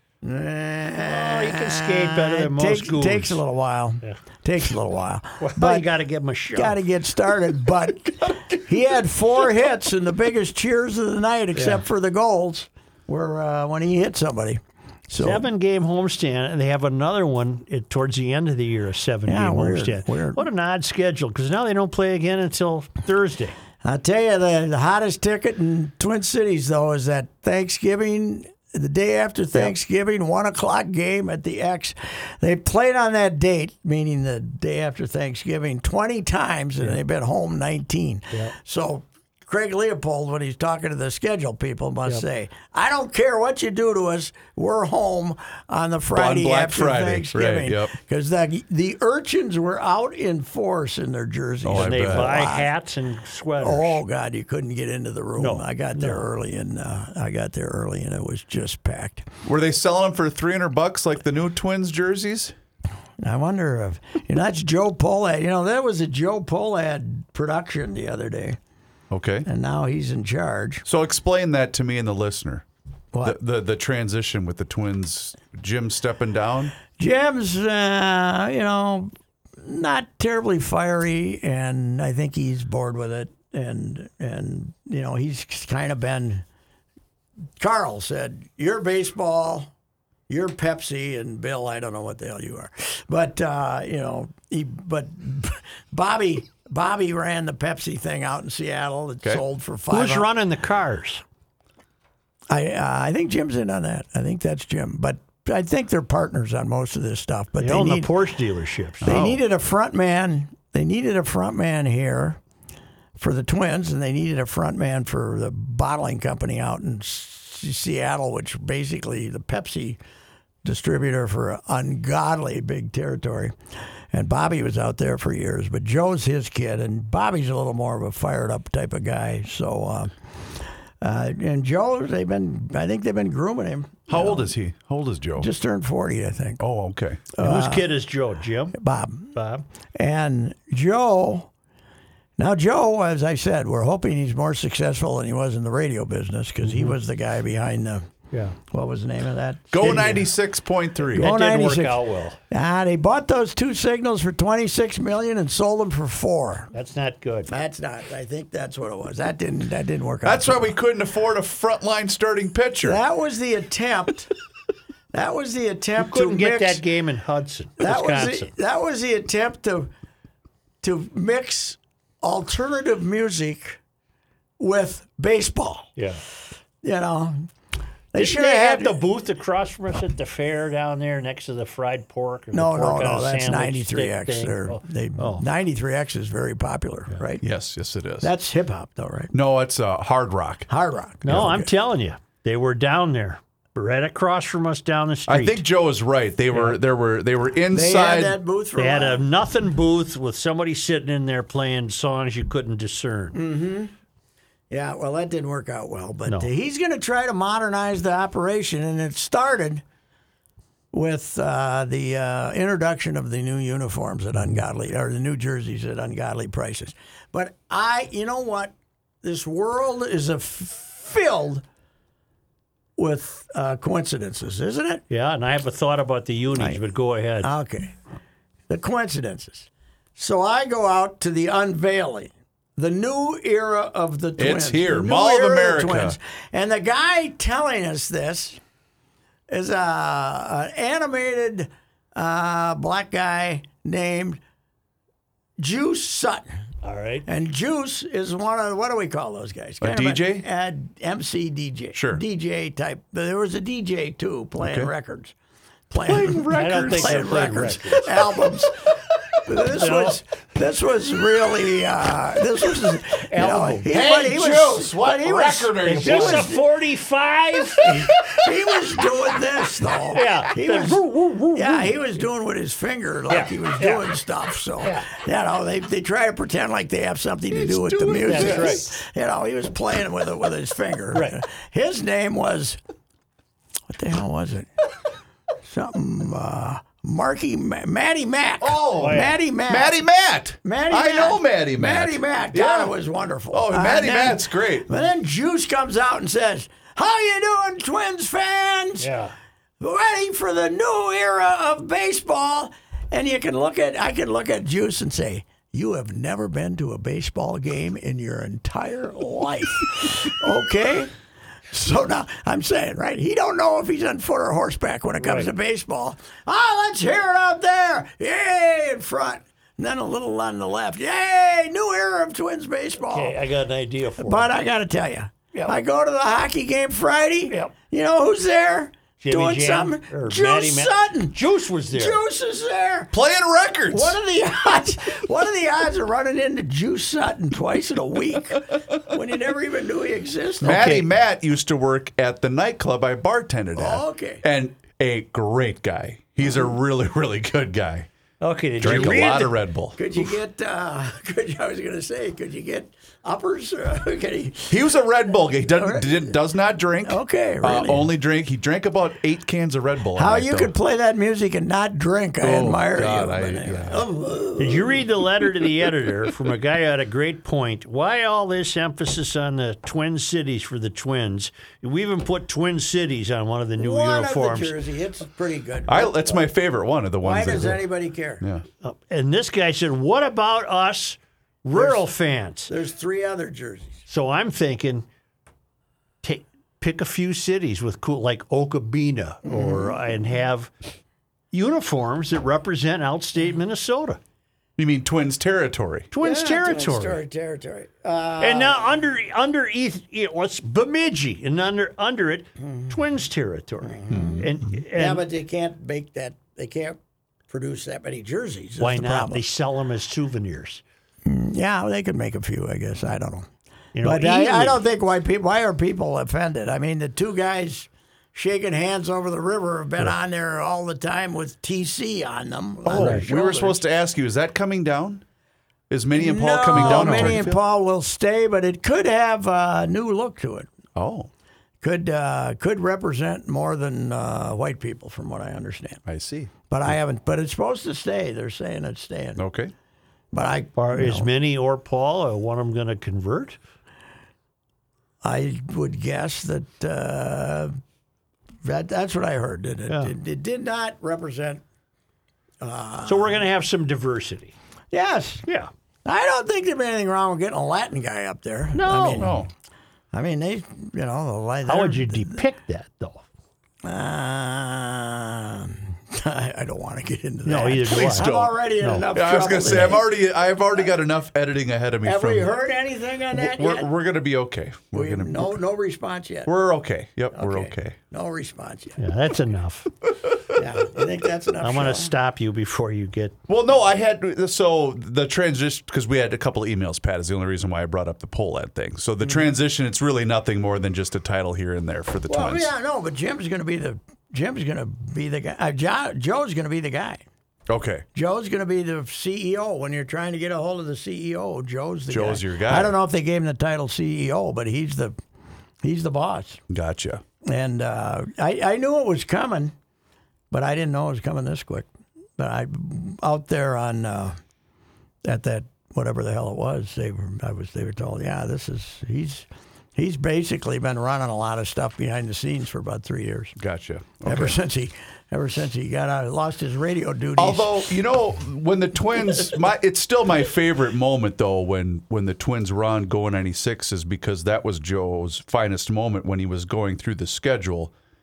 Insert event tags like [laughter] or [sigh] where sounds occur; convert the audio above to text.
oh, he can skate better than most takes, goons. Takes a little while. Takes a little while. [laughs] Well, you but got to give him a shot. got to get started. But he had four hits, and the biggest cheers of the night, except for the goals, were uh, when he hit somebody. So Seven game homestand, and they have another one at, towards the end of the year, a seven Yeah, game weird, homestand. weird. What an odd schedule because now they don't play again until Thursday. I tell you, the, the hottest ticket in Twin Cities though is that Thanksgiving, the day after Thanksgiving, one o'clock game at the X. They played on that date, meaning the day after Thanksgiving, twenty times, and they've been home nineteen. So. Craig Leopold, when he's talking to the schedule people, must say, "I don't care what you do to us. We're home on the Friday Black after Friday, right, Thanksgiving." yep. Because the the urchins were out in force in their jerseys. Oh, I And they bet. buy hats and sweaters. Oh God, you couldn't get into the room. I got there early, and uh, I got there early, and it was just packed. Were they selling them for 300 bucks like the new Twins jerseys? I wonder if you know that's Joe Polad. You know that was a Joe Polad production the other day, Okay. and now he's in charge. So explain that to me and the listener. What? The, the the transition with the Twins, Jim stepping down. Jim's, uh, you know, not terribly fiery, and I think he's bored with it. And and you know, he's kind of been. Carl said, "You're baseball, you're Pepsi, and Bill, I don't know what the hell you are, but uh, you know, he, but [laughs] Bobby." Bobby ran the Pepsi thing out in Seattle. It Okay. sold for five. Who's running the cars? I uh, I think Jim's in on that. I think that's Jim. But I think they're partners on most of this stuff. But They, they, own need the Porsche dealerships. they needed a front man. They needed a front man here for the Twins, and they needed a front man for the bottling company out in S- Seattle, which basically the Pepsi distributor for an ungodly big territory. And Bobby was out there for years, but Joe's his kid, and Bobby's a little more of a fired up type of guy. So, uh, uh, and Joe, they've been, I think they've been grooming him. How old is he? How old is Joe? Just turned 40, I think. oh, okay. Whose kid is Joe? Jim? Uh-huh. Bob. Bob? And Joe, now Joe, Mm-hmm. as I said, we're hoping he's more successful than he was in the radio business because he was the guy behind the Yeah. What was the name of that? Go ninety six point three. Go That didn't work 96. out well. Ah, they bought those two signals for twenty six million and sold them for four. That's not good. That's not. I think that's what it was. That didn't. That didn't work out. That's why we couldn't afford a frontline starting pitcher. That was the attempt. that was the attempt to Couldn't get mix. that game in Hudson, that was Wisconsin. the, that was the attempt to to mix alternative music with baseball. yeah. You know, they They should should have have had the booth across from us at the fair down there next to the fried pork. Or No, the no, pork on no. a That's sandwich ninety three X. stick thing. Or Oh, they oh. ninety three X is very popular, right? Yes, yes, it is. That's hip hop though, right? no, it's uh, hard rock. Hard rock. No, I'm Okay. telling you, they were down there, right across from us down the street. I think Joe is right. They were there were they were they inside. had that booth for they a had while. a nothing booth with somebody sitting in there playing songs you couldn't discern. Mm. Yeah, well, that didn't work out well, but No. uh, he's going to try to modernize the operation, and it started with uh, the uh, introduction of the new uniforms at ungodly or the new jerseys at ungodly prices. But I, you know what, this world is a f- filled with uh, coincidences, isn't it? Yeah, and I have a thought about the unis, but go ahead. Okay. The coincidences. So I go out to the unveiling, the new era of the twins. It's here, the new Mall of era America. twins. And the guy telling us this is a, an animated uh, black guy named Juice Sutton. All right. And Juice is one of what do we call those guys? A DJ? a, MC DJ. Sure. DJ type. There was a DJ too playing Okay. records. Playing, I don't think they're playing playing records, records. [laughs] albums. This was this was really uh, this was album. he, but he was, but he was, are Is this a [laughs] 45? he was doing this though. Yeah. he The woo, woo, was. Yeah, he was doing with his finger like Yeah. he was Yeah. doing stuff. So you know, they, they try to pretend like they have something to do with the music. That's [laughs] You know, he was playing with it with his finger. Right. His name was what the hell was it? Something. Uh, Marky Ma- Matty Mac. Oh, yeah. Matty Mac. Matty Matt. Matty I Mac. know Matty Matt. Matty Mac. God, it was wonderful. Oh, Uh, Matty then- Matt's great. But then Juice comes out and says, "How you doing, Twins fans? yeah. Ready for the new era of baseball?" And you can look at I can look at Juice and say, "You have never been to a baseball game in your entire life." okay? So now I'm saying, right? He don't know if he's on foot or horseback when it comes to baseball. Ah, let's hear it out there! Yay in front, and then a little on the left. Yay! New era of Twins baseball. Okay, I got an idea for But it. I got to tell you, I go to the hockey game Friday. You know who's there? Jimmy doing Jam something? or Matty Juice Ma- Sutton. Juice was there. Juice is there. Playing records. What are the [laughs] odds? What are the odds of running into Juice Sutton twice in a week when you never even knew he existed? Matty Okay. Matt used to work at the nightclub I bartended at. Oh, okay. Mm-hmm. And a great guy. He's a really, really good guy. Okay, did Drank you a read lot the- of Red Bull. Could you get? Uh, [laughs] could you, I was going to say, could you get uppers? [laughs] Uh, could he, He was a Red Bull guy. He doesn't, did, does not drink. Okay, Uh, Oh, really. only drink. He drank about eight cans of Red Bull. how you could play that music and not drink? I Oh, admire God, you. I- but anyway. Oh, yeah. Did you read the letter to the editor from a guy who had a great point? Why all this emphasis on the Twin Cities for the Twins? We even put Twin Cities on one of the new One of uniforms. the jersey, it's pretty good. I, that's my favorite one of the Why ones. does that- anybody care? and this guy said, What about us rural fans? There's three other jerseys. So I'm thinking, take, pick a few cities with cool, like Okabena, Mm-hmm. or and have uniforms that represent outstate Minnesota, You mean Twins territory? Twins territory. Territory. Territory. Uh, And now under under Eth- you know, what's Bemidji, and under under it, Twins territory. And, and Mm-hmm. yeah, but they can't make that. They can't produce that many jerseys. why not? They sell them as souvenirs. yeah, they could make a few. I guess I don't know. You know, but I, I easily. don't think why people why are people offended? I mean, the two guys shaking hands over the river have been on there all the time with TC on them. Oh, on their we were shoulders. supposed to ask you: Is that coming down? Is Minnie and Paul no, coming down? on Minnie Target and Field? Paul will stay, but it could have a new look to it. Oh, Could uh, could represent more than uh, white people, from what I understand. I see. But Hmm. I haven't. But it's supposed to stay. They're saying it's staying. Okay. But I, Are, Is Minnie or Paul uh, one of them going to convert? I would guess that uh, That, that's what I heard. It, it, Yeah. it, it did not represent. So Uh-huh. we're going to have some diversity. Yes, Yeah. I don't think there'd be anything wrong with getting a Latin guy up there. No, I mean, No. I mean they, you know, the Latin. How would you depict that, though? Um, [laughs] I, I don't want to get into that. No, either do [laughs] Please I. I'm don't. already in No. enough Yeah, I trouble. was gonna say today. I've already I've already got enough editing ahead of me. Have from we heard anything on that We're, yet? we're gonna be okay. We're We- gonna no, no response yet. we're okay. Yep, we're okay. No response yet. Yeah, that's [laughs] enough. Yeah, I think that's enough. I'm going to show. stop you before you get. Well, no, I had so the transition because we had a couple of emails. Pat is the only reason why I brought up the poll ad thing. So Mm-hmm. the transition, it's really nothing more than just a title here and there for the Well, twins. yeah, no, but Jim's going to be the Jim's going to be the guy. Uh, jo, Joe's going to be the guy. Okay, Joe's going to be the CEO when you're trying to get a hold of the CEO. Joe's the Joe's guy. your guy. I don't know if they gave him the title CEO, but he's the he's the boss. gotcha. And uh, I I knew it was coming, but I didn't know it was coming this quick. But I out there on uh, at that whatever the hell it was, they were I was they were told, yeah, this is he's he's basically been running a lot of stuff behind the scenes for about three years. Gotcha. Ever since he, ever since he got out, lost his radio duties. Although you know, when [laughs] the Twins, my it's still my favorite moment though when when the Twins were on Go '96 is because that was Joe's finest moment when he was going through the schedule,